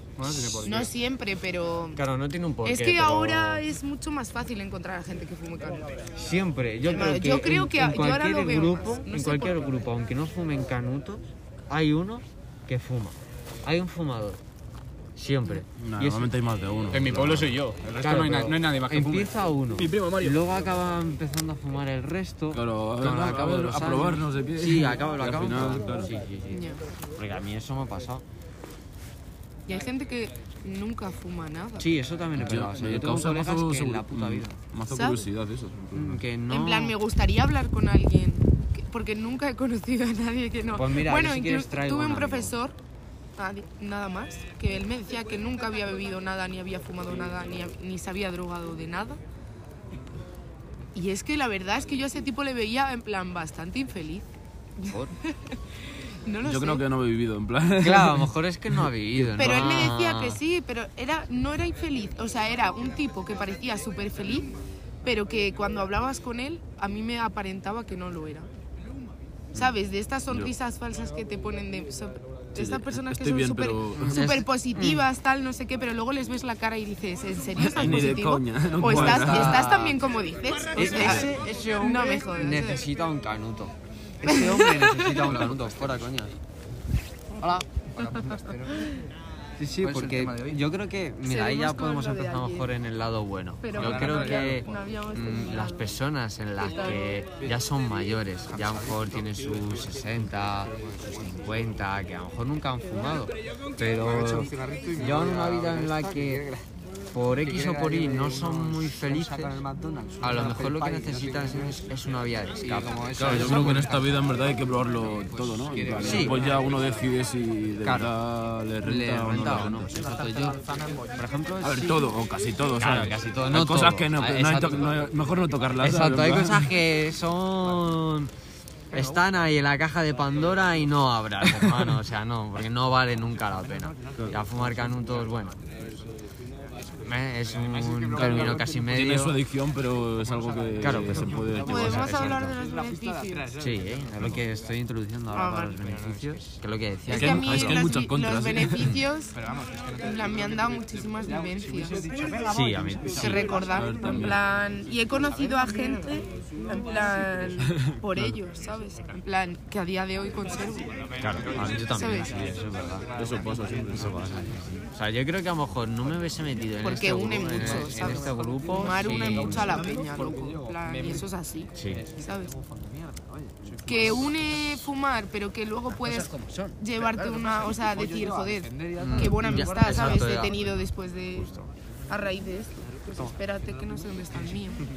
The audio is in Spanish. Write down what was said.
Bueno, tiene por no siempre, pero... Claro, no tiene un porqué. Es que pero ahora es mucho más fácil encontrar a gente que fume canutos. Siempre. Yo Hermano, creo que, yo creo en, que en yo ahora cualquier lo veo grupo, más, no en sé cualquier por qué. grupo, aunque no fumen canutos, hay uno que fuma. Hay un fumador. Siempre. Nah, Y es- normalmente hay más de uno. En mi pueblo soy yo, el resto Claro, no, hay na- pero no hay nadie más que fume. Empieza uno. Mi primo Mario. Luego acaba empezando a fumar el resto. Claro, a ver, Claro, a acabo ver, los a probar, años. no sé qué. Sí, acabo, lo Y al acabo. final, probando. claro. Sí, sí, sí. Ya. Porque a mí eso me ha pasado. Y hay gente que nunca fuma nada. Sí, eso también he Yo, pegado. O sea, me yo tengo causa colegas mazo, que en seguro- la puta vida. mm, mazo ¿Sabes? curiosidad eso. en plan. Que no... En plan, me gustaría hablar con alguien que, porque nunca he conocido a nadie que no. Pues mira, bueno, yo si inclu- quieres traigo tuve un un amigo. profesor, nadie- nada más, que él me decía que nunca había bebido nada, ni había fumado nada, ni, hab- ni se había drogado de nada. Y es que la verdad es que yo a ese tipo le veía en plan bastante infeliz. no lo Yo sé. creo que no he vivido, en plan. Claro, a lo mejor es que no ha vivido. Pero ¿no? él me Ah. decía que sí, pero era, no era infeliz. O sea, era un tipo que parecía súper feliz, pero que cuando hablabas con él, a mí me aparentaba que no lo era. ¿Sabes? De estas sonrisas falsas que te ponen de... so- de Sí, estas personas que estoy son bien, súper pero- Mm. súper positivas, tal, no sé qué, pero luego les ves la cara y dices, ¿en serio estás Ni de positivo? coña, no o puedo. estás, Está- estás tan bien como dices. O E- sea, ese, ese hombre no me jodas. necesita un canuto. Ese hombre necesita un canuto, fuera coña. Hola. pues Sí, sí, ¿Cuál es el tema de porque hoy? yo creo que, mira, ahí Seguimos ya con podemos lo de empezar a lo ayer. mejor en el lado bueno. Pero yo bueno, creo no que habíamos- no habíamos mm, terminado. las personas en las que ya son mayores, ya a lo mejor tienen sus 60, sus 50, que a lo mejor nunca han fumado, pero llevan una vida en la que por X o por Y no son muy felices, a lo mejor lo que necesitan es, es una vía de escape. Claro, yo creo que en esta vida en verdad hay que probarlo todo, ¿no? En plan, Pues, Sí. Después ya uno decide si de verdad le renta, Le o no le renta o no. renta. Exacto, yo, por ejemplo, A ver, sí- todo, o casi todo, Claro, ¿sabes? casi todo, Hay no cosas todo. que no, Ah, no hay exacto. to- no hay- mejor no tocarlas. ¿sabes? Exacto, hay En plan- cosas que son... Están ahí en la caja de Pandora y no abras, hermano. O sea, no, porque no vale nunca la pena. Ya fumar canutos, bueno. eh, Es un término casi Tiene su medio. adicción, pero es algo que Claro, pero- se puede Podemos llevar. hablar de los beneficios. Sí, eh, es lo que estoy introduciendo ahora Ah, para vale. los beneficios. Que es lo que decía. Es que a mí es que hay los, muchos vi- contras, los ¿eh? beneficios en plan, me han dado muchísimas vivencias Sí, a mí. que sí. recordar. En plan, y he conocido a gente en plan por ellos, ¿sabes? En plan, que a día de hoy conservo. Claro, a mí yo también. ¿Sabes? sí, eso es verdad. Eso pasa siempre. Eso pasa. O sea, yo creo que a lo mejor no me hubiese metido en Porque este une grupo. en- mucho, en ¿sabes? este grupo. Fumar une sí. mucho a la peña, loco. en plan, y eso es así, Sí. ¿sabes? Que une fumar, pero que luego puedes llevarte una. O sea, decir, joder, qué buena Ya, amistad, ¿sabes? exacto, He ya. tenido después de. A raíz de esto. Pues espérate que no sé dónde está el mío.